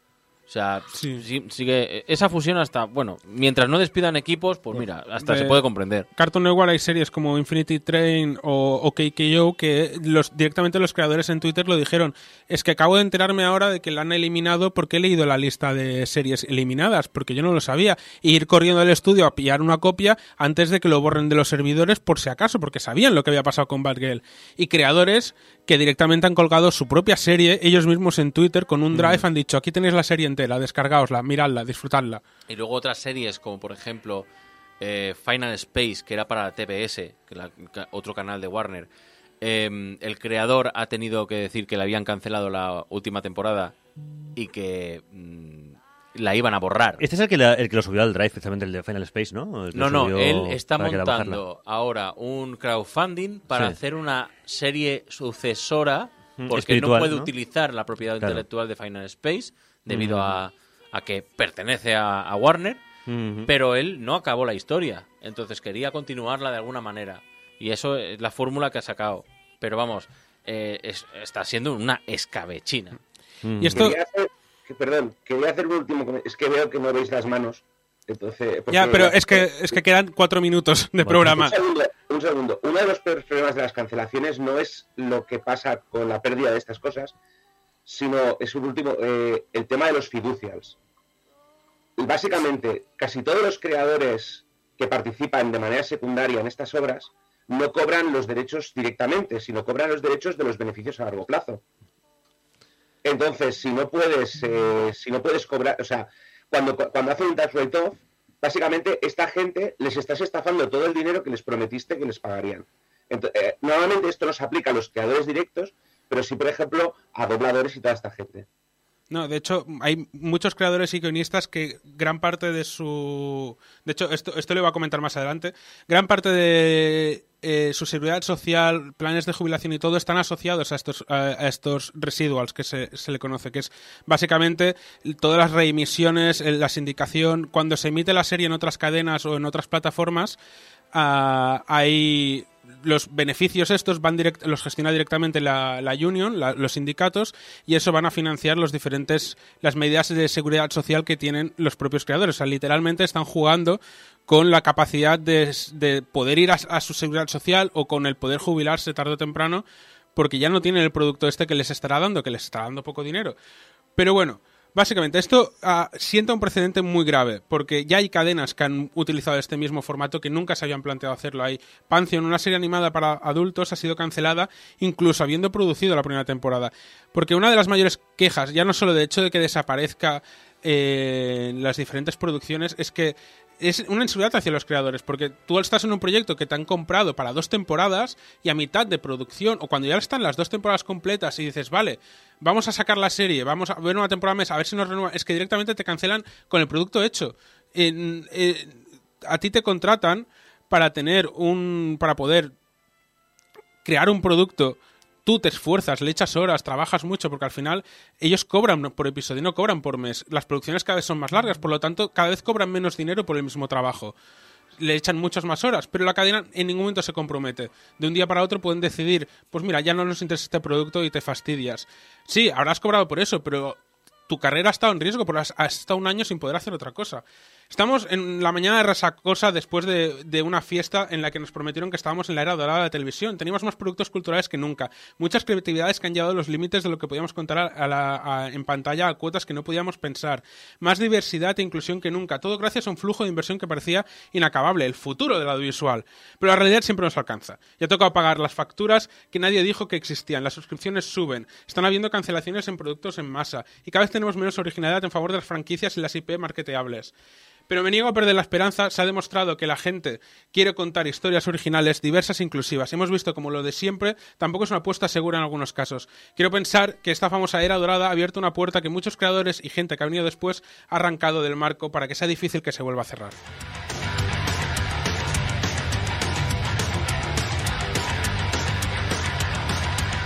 O sea, sí- sigue esa fusión hasta, bueno, mientras no despidan equipos, pues mira, hasta de- se puede comprender. Cartoon Network hay series como Infinity Train o, o KKO que los, directamente los creadores en Twitter lo dijeron. Es que acabo de enterarme ahora de que la han eliminado porque he leído la lista de series eliminadas, porque yo no lo sabía. Y ir corriendo al estudio a pillar una copia antes de que lo borren de los servidores por si acaso, porque sabían lo que había pasado con Batgirl. Y creadores que directamente han colgado su propia serie, ellos mismos en Twitter, con un drive han dicho, aquí tenéis la serie entera, descargaosla, miradla, disfrutadla. Y luego otras series como por ejemplo eh, Final Space, que era para la TBS, que la- ca- otro canal de Warner. Eh, el creador ha tenido que decir que le habían cancelado la última temporada y que mm, la iban a borrar. Este es el que, la- el que lo subió al Drive, precisamente el de Final Space, ¿no? El que No, no, él está montando ahora un crowdfunding para Sí. hacer una serie sucesora Mm, porque espiritual, no puede ¿no? utilizar la propiedad Claro. intelectual de Final Space debido a, a que pertenece a, a Warner, pero él no acabó la historia, entonces quería continuarla de alguna manera y eso es la fórmula que ha sacado. Pero vamos, eh, es- está siendo una escabechina. Y esto, Quería hacer- que- perdón, quería hacer un último. Es que veo que movéis las manos. Entonces, pues, Ya, pero es que, es que quedan cuatro minutos de programa. Un segundo, un segundo. Uno de los peores problemas de las cancelaciones no es lo que pasa con la pérdida de estas cosas, sino es un último, eh, el tema de los fiducials. Y básicamente, casi todos los creadores que participan de manera secundaria en estas obras no cobran los derechos directamente, sino cobran los derechos de los beneficios a largo plazo. Entonces, si no puedes, eh, si no puedes cobrar, o sea, cuando, cuando hacen un tax write-off, básicamente esta gente les estás estafando todo el dinero que les prometiste que les pagarían. Ento- eh, normalmente esto no aplica a los creadores directos, pero sí, por ejemplo, a dobladores y toda esta gente. No, de hecho, hay muchos creadores y guionistas que gran parte de su... De hecho, esto, esto le voy a comentar más adelante. Gran parte de eh, su seguridad social, planes de jubilación y todo están asociados a estos, a, estos residuals que se, se le conoce, que es básicamente todas las reemisiones, eh, la sindicación. Cuando se emite la serie en otras cadenas o en otras plataformas, ah, hay los beneficios estos van direct- los gestiona directamente la, la union, la- los sindicatos, y eso van a financiar los diferentes las medidas de seguridad social que tienen los propios creadores. O sea, literalmente están jugando con la capacidad de, de poder ir a, a su seguridad social o con el poder jubilarse tarde o temprano, porque ya no tienen el producto este que les estará dando, que les está dando poco dinero. Pero bueno, básicamente esto ah, sienta un precedente muy grave, porque ya hay cadenas que han utilizado este mismo formato que nunca se habían planteado hacerlo. Hay Pantheon, una serie animada para adultos, ha sido cancelada, incluso habiendo producido la primera temporada. Porque una de las mayores quejas, ya no solo de hecho de que desaparezca eh, las diferentes producciones, es que es una inseguridad hacia los creadores, porque tú estás en un proyecto que te han comprado para dos temporadas y a mitad de producción, o cuando ya están las dos temporadas completas y dices, vale, vamos a sacar la serie, vamos a ver una temporada mes, a ver si nos renuevan, es que directamente te cancelan con el producto hecho. Eh, a ti te contratan para tener un. para poder crear un producto. Tú te esfuerzas, le echas horas, trabajas mucho, porque al final ellos cobran por episodio, no cobran por mes. Las producciones cada vez son más largas, por lo tanto, cada vez cobran menos dinero por el mismo trabajo. Le echan muchas más horas, pero la cadena en ningún momento se compromete. De un día para otro pueden decidir, pues mira, ya no nos interesa este producto y te fastidias. Sí, habrás cobrado por eso, pero tu carrera ha estado en riesgo porque has, estado un año sin poder hacer otra cosa. Estamos en la mañana de resacosa después de, de una fiesta en la que nos prometieron que estábamos en la era dorada de la televisión. Teníamos más productos culturales que nunca. Muchas creatividades que han llevado los límites de lo que podíamos contar en pantalla a cuotas que no podíamos pensar. Más diversidad e inclusión que nunca. Todo gracias a un flujo de inversión que parecía inacabable. El futuro del audiovisual. Pero la realidad siempre nos alcanza. Ya toca pagar las facturas que nadie dijo que existían. Las suscripciones suben. Están habiendo cancelaciones en productos en masa. Y cada vez tenemos menos originalidad en favor de las franquicias y las IP marketeables. Pero me niego a perder la esperanza. Se ha demostrado que la gente quiere contar historias originales, diversas e inclusivas. Hemos visto como lo de siempre tampoco es una apuesta segura en algunos casos. Quiero pensar que esta famosa era dorada ha abierto una puerta que muchos creadores y gente que ha venido después ha arrancado del marco para que sea difícil que se vuelva a cerrar.